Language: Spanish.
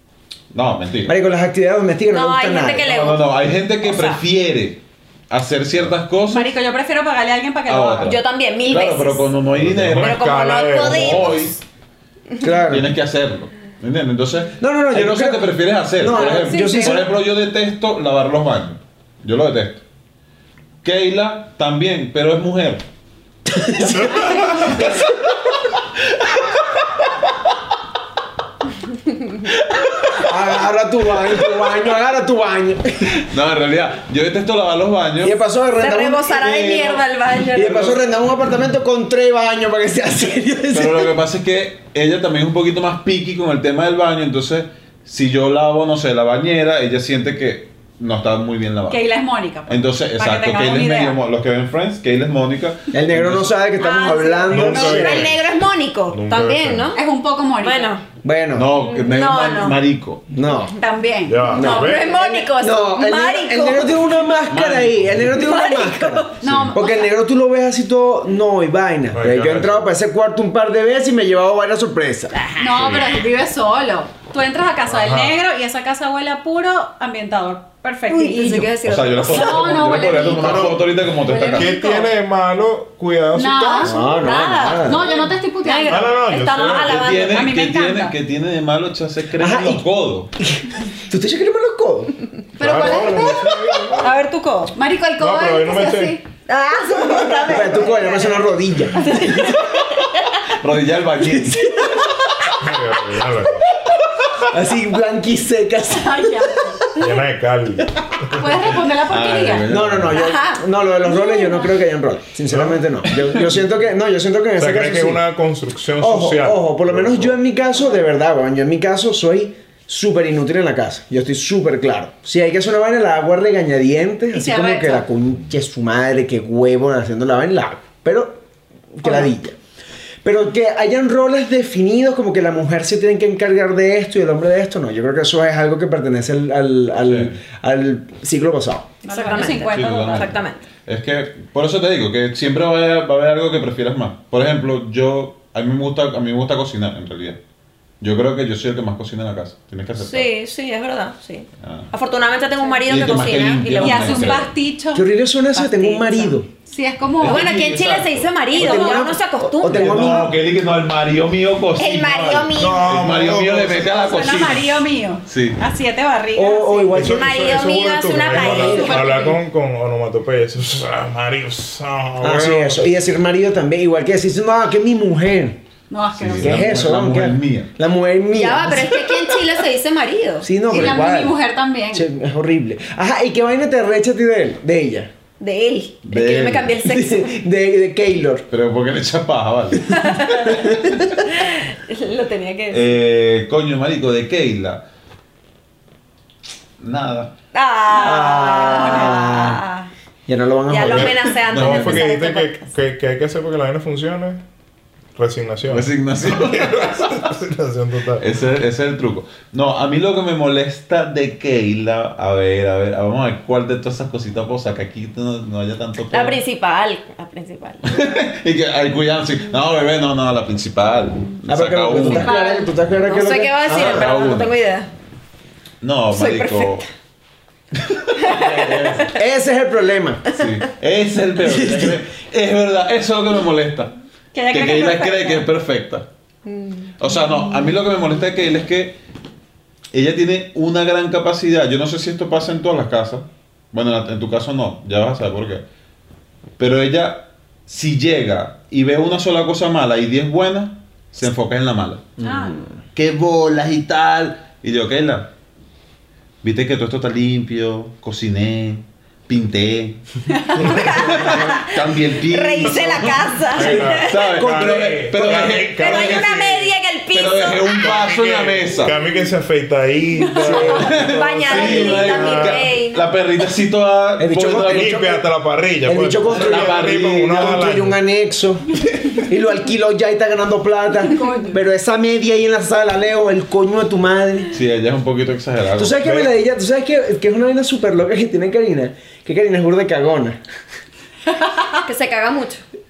No, mentira. Marico, las actividades domésticas no, No, me hay gustan gente nada. que le No, no, gusta. no. Hay gente que O sea- prefiere hacer ciertas cosas. Marico, yo prefiero pagarle a alguien para que A lo otra. haga. Yo también, mil Claro, veces. pero cuando no hay dinero, Pero Pero como escala de no hoy podemos. Claro. tienes que hacerlo. ¿Me entiendes? Entonces, No, no, no, yo hay no cosas creo- que prefieres hacer. No, por no, ejemplo, sí, sí. por ejemplo, yo detesto lavar los baños. Yo lo detesto. Keila también, pero es mujer. Agarra tu baño, tu baño, agarra tu baño. No, en realidad, yo detesto lavar los baños. Y de paso Se rentar rebosará de mierda el baño. Y de paso ¿no? rentar un apartamento con tres baños para que sea serio. Pero lo que pasa es que ella también es un poquito más picky con el tema del baño. Entonces, si yo lavo, no sé, la bañera, ella siente que no está muy bien lavada. Keila es Mónica. pues, Entonces, para exacto, que Keila tengamos es una idea. medio. mo- Los que ven Friends, Keila es Mónica. El negro no Entonces- sabe que estamos Ah, sí, hablando. nunca No, vi. el negro es Mónico Nunca vi. también, ¿no? Es un poco Mónica. Bueno, Bueno, no. No, que negro No, ma- no. marico. No. También. Ya va, no, ¿ves? pero es Mónico, es No, el negro, marico. el negro tiene una máscara ahí. El negro tiene una Marico. máscara. No, Porque el negro tú lo ves así todo, no, y vaina. Ay, Pero yo he claro. entrado para ese cuarto un par de veces y me he llevado varias sorpresas. No, pero él vive solo. Tú entras a casa del Ajá. negro y esa casa huele a puro ambientador. Perfecto. Uy, pensé que iba O a decir sea, yo otra le podría, cosa. No, yo no, le huele podría rico. tomar una foto ahorita como te está Huele acá. ¿Qué Marico. tiene de malo? Cuidado su Nada. casa. No, no, Ah. nada. No, yo no te estoy puteando. No, no, no, yo Estamos sé. ¿Qué alabando. tiene, A mí me qué tiene, encanta. qué tiene de malo echarse crema Ajá, en los y- codos? ¿Tú te echas crema en los codos? Pero ¿cuál Claro, es? no, no, no. A ver tu codo. Marico, el No, codo pero es yo no me así. eché. Ah, soportame. Para tú coño, me hace una rodilla. Rodilla al bañil. Así blanquiseca. así. Ay, ya. Llena de cali. Puedes responder Ah, la porquería. Ay, No, no, no, yo, Ajá. no, lo de los roles yo no creo que hayan roles, sinceramente no. Yo, yo siento que, no, yo siento que en O sea, ese crees caso que es sí. una construcción Ojo, social. ojo, por lo menos yo en mi caso, de verdad, weón, yo en mi caso soy súper inútil en la casa. Yo estoy súper claro. Si hay que hacer una vaina, la hago a regañadientes, Y así se como arrecha. que la concha es su madre, que huevo haciendo la vaina, la hago. Pero, que la dilla. Pero que hayan roles definidos, como que la mujer se tiene que encargar de esto y el hombre de esto, no. Yo creo que eso es algo que pertenece al, al, al- Sí. al siglo pasado. No, los años Exactamente. 50 Sí, totalmente. Pues total. Exactamente. Es que, por eso te digo, que siempre va a, va a haber algo que prefieras más. Por ejemplo, yo, a mí, me gusta, a mí me gusta cocinar, en realidad. Yo creo que yo soy el que más cocina en la casa. Tienes que aceptar. Sí, sí, es verdad, sí. Ah. Afortunadamente tengo un marido Y que que más que cocina y limpia, le Y no gusta hace un creo. cocinar. pasticho. Qué horrible suena eso de tengo un Pasticho. marido. Sí, es como. Pero Bueno, aquí en Chile Exacto. se dice marido, O tengo- ya uno se o tengo- acostumbra. No, que dije, no, el marido mío cocina. El marido mío. El marido mío le mete a la Suena cocina. marido mío. Sí. A siete barrigas. O, o sí. Oh, igual Eso- que- eso- Pues marido eso es mío una es turca, una ¿no? Hablar- paella. Hablar con, con onomatopeya. Eso es, ah, Marido. Ah, sí, eso. Y decir marido también, igual que decir, no, que es mi mujer. No, es que no Sí. ¿Qué La es mujer- eso? la vamos, mujer ¿qué? mía. La mujer mía. Ya va, pero es que aquí en Chile se dice marido. ah, Sí, no, Y pero la igual. mi mujer también. Che, es horrible. Ajá, ¿y qué vaina te recha a ti de él? De ella. De él. De es que yo él. me cambié el sexo. De, de Keylor. Pero porque le echa paja, vale. Lo tenía que decir. Eh, coño, marico, de Keila. Nada. Ah. Ya no lo van a Ya lo joder. Ah, amenacé antes de No, porque empezar dijiste este que, podcast. que, que hay que hacer porque la vaina funcione. Resignación. Pues Resignación. Resignación total. Ese, ese es el truco. No, a mí lo que me molesta de Keila, a ver, a ver, vamos a ver cuál de todas esas cositas puedo sacar aquí no, no haya tanto La pedo. principal, la principal. Y que al cuidado, sí. No, bebé, no, no, la principal. Ah, pero Saca que lo que tú una. estás clara, que tú estás clara No que lo sé que- qué va a decir, Ah, Ajá, pero no una. tengo idea. No, Soy marico. Ah, Ese es el problema. Sí, ese es el peor. Ella cree- Es verdad, eso es lo que me molesta. Que ella que cree que es Keila cree perfecta. Mm. que es perfecta. O sea, no, a mí lo que me molesta de Keila es que ella tiene una gran capacidad. Yo no sé si esto pasa en todas las casas. Bueno, en la- en tu caso no, ya vas a saber por qué. Pero ella, si llega y ve una sola cosa mala y 10 buenas, se enfoca en la mala. Ah. ¡Qué bolas y tal! Y yo, Keila, viste que todo esto está limpio, cociné, pinté, cambié el piso. Rehice la Ahí casa. está. ¿Sabes? Con- Pero, pero con- dejé- con- Pero hay una media en el pero dejé piso. un vaso en la mesa. Cami que se afeita ahí. Sí, Bañadita, marico, mi ca- reina. La perrita así toda. El bicho poniendo la- con- Limpia hasta la parrilla. El pues. bicho construye, la parrilla, Con una construye un palanca. anexo y lo alquiló ya y está ganando plata. Pero esa media ahí en la sala, Leo, el coño de tu madre. Sí, ella es un poquito exagerada. ¿Tú sabes qué Ve. veladilla? ¿Tú sabes qué, qué es una vaina súper loca que tiene Karina? Que Karina es burda de cagona. Que se caga mucho.